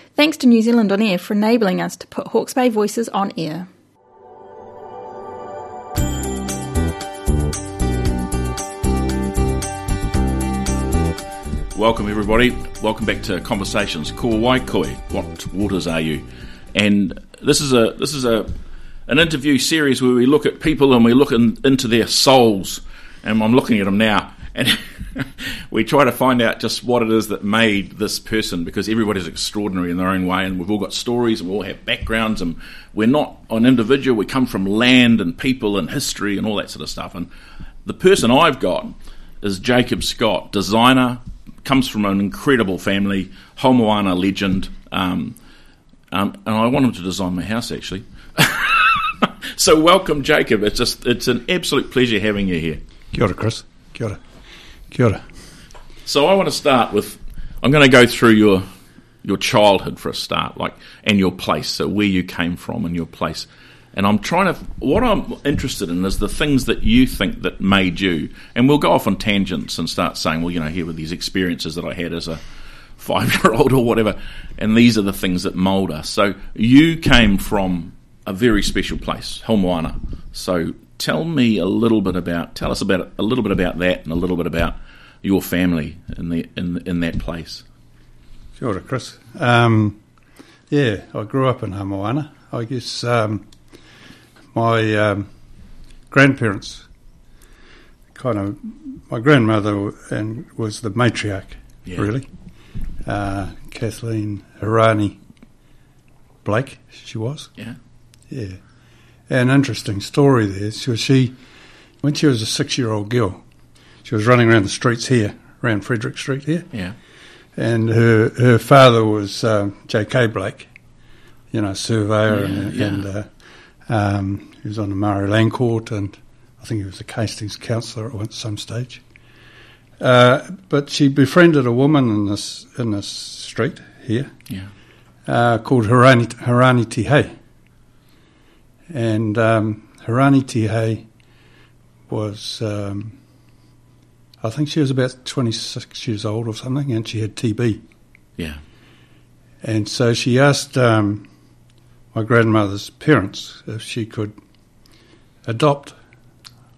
Thanks to New Zealand On Air for enabling us to put Hawke's Bay voices on air. Welcome, everybody. Welcome back to Conversations. Ko Waikoi. What waters are you? And this is a this is a an interview series where we look at people and we look in, into their souls. And I'm looking at them now, and we try to find out just what it is that made this person because everybody's extraordinary in their own way, and we've all got stories and we all have backgrounds, and we're not an individual. We come from land and people and history and all that sort of stuff. And the person I've got is Jacob Scott, designer, comes from an incredible family, Homoana legend. Um, um, and I want him to design my house actually. so welcome, Jacob. It's just it's an absolute pleasure having you here. Kia ora, Chris. Kia ora. Kia ora. So I want to start with I'm going to go through your your childhood for a start, like and your place, so where you came from and your place. And I'm trying to what I'm interested in is the things that you think that made you. And we'll go off on tangents and start saying, well, you know, here were these experiences that I had as a five year old or whatever, and these are the things that mould us. So you came from a very special place, Helmoana. So tell me a little bit about tell us about a little bit about that and a little bit about your family in the in in that place. Kia ora, Chris. Um, yeah, I grew up in Hamoana. I guess um, my um, grandparents kind of my grandmother w- and was the matriarch, Yeah. really. Uh, Kathleen Hirani Blake, she was. Yeah. Yeah. An interesting story there. So she, when she was a six-year-old girl, she was running around the streets here, around Frederick Street here, Yeah. and her her father was um, J.K. Blake, you know, Yeah, surveyor, and, yeah. and uh, um, he was on the Murray Land Court, and I think he was the Hastings councillor at one- some stage. Uh, but she befriended a woman in this in this street here, Yeah. uh, called Harani, Harani Tihei. And um, Harani Tihei was, um, I think she was about 26 years old or something, and she had TB. Yeah. And so she asked um, my grandmother's parents if she could adopt